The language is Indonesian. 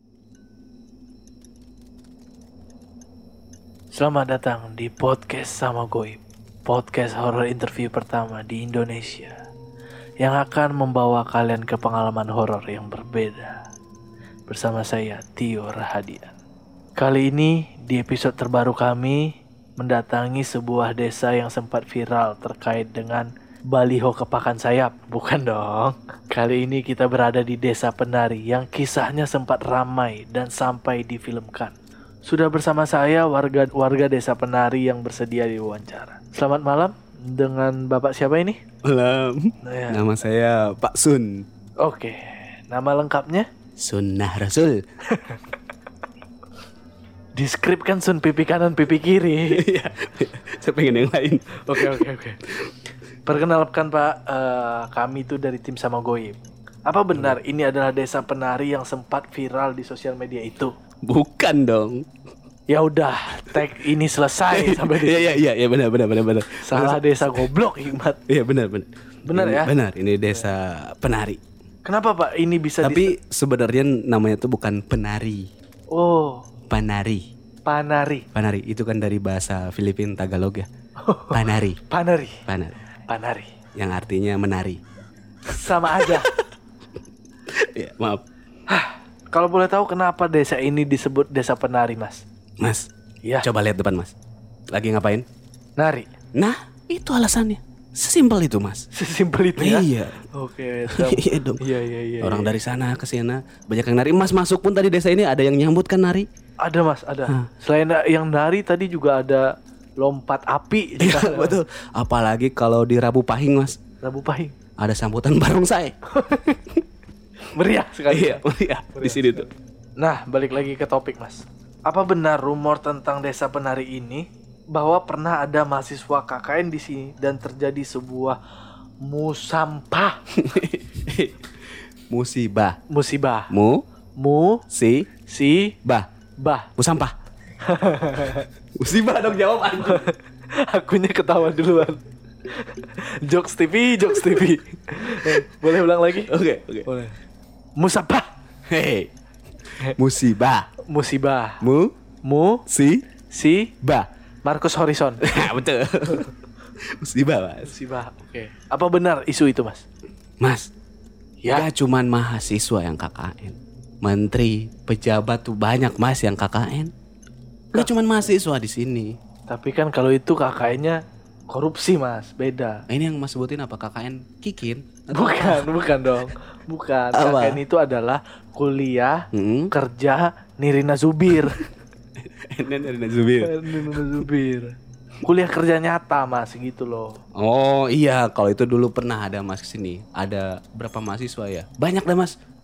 Selamat datang di podcast sama Goib, podcast horor interview pertama di Indonesia yang akan membawa kalian ke pengalaman horor yang berbeda. Bersama saya Tio Rahadian. Kali ini di episode terbaru kami mendatangi sebuah desa yang sempat viral terkait dengan baliho kepakan sayap, bukan dong. Kali ini kita berada di Desa Penari yang kisahnya sempat ramai dan sampai difilmkan. Sudah bersama saya warga warga Desa Penari yang bersedia diwawancara. Selamat malam dengan Bapak siapa ini? Belum. Nah, ya. Nama saya Pak Sun. Oke, nama lengkapnya? Sunnah Rasul. Di skrip kan Sun pipi kanan pipi kiri. Iya. saya pengen yang lain. Oke oke oke. Perkenalkan Pak, eh, kami itu dari tim sama Goib. Apa benar Hmm. ini adalah desa penari yang sempat viral di sosial media itu? Bukan dong. Ya udah, tag ini selesai Eh, sampai di Iya iya iya ya, benar benar benar benar. salah desa goblok hikmat. Iya benar benar. Benar Ini- ya? Benar. Ini desa penari. Kenapa Pak ini bisa di- Tapi sebenarnya namanya tuh bukan penari. Oh, Panari. panari. Panari itu kan dari bahasa Filipin Tagalog ya. Panari. Panari. Panari. Panari. Yang artinya menari. Sama aja. Iya, maaf. Kalau boleh tahu kenapa desa ini disebut desa penari, Mas? Mas, Iya. coba lihat depan, Mas. Lagi ngapain? Nari. Nah, itu alasannya. Sesimpel itu, Mas. Sesimpel itu ya. Iya. Oke, iya dong. Iya, iya, iya. Orang dari sana ke sana banyak yang nari. Mas masuk pun tadi desa ini ada yang nyambut kan nari. Ada mas, ada. Hmm. Selain eh, yang nari tadi juga ada lompat api. di Iya sana. betul. Apalagi kalau di Rabu Pahing Mas Rabu Pahing. ada sambutan barongsai. Meriah sekali. Oh, iya, iya. Di sini tuh. Nah, balik lagi ke topik mas. Apa benar rumor tentang desa penari ini bahwa pernah ada mahasiswa KKN di sini dan terjadi sebuah musampah Musibah. musibah Mu mu si si bah. bah Musampah. Musibah dong jawab anjing. akunya ketawa duluan jokes TV jokes TV boleh ulang lagi Oke, oke. boleh musabah Hei. Musibah. musibah Mu mu si si bah. Marcus Horizon Nah, betul. Musibah, Mas. musibah oke apa benar isu itu mas Mas, Ya. ya cuman mahasiswa yang KKN. Menteri, pejabat tuh banyak Mas yang KKN. Lu cuman mahasiswa di sini. tapi kan kalau itu kakaknya korupsi mas beda Nah, ini yang Mas sebutin apa KKN Kikin? bukan bukan dong bukan Apa? KKN itu adalah kuliah Hmm. kerja Nirina Zubir Zubir. Nirina Zubir kuliah kerja nyata mas gitu loh Oh iya, kalau itu dulu pernah ada Mas kesini. Ada berapa mahasiswa ya? Banyak dah Mas.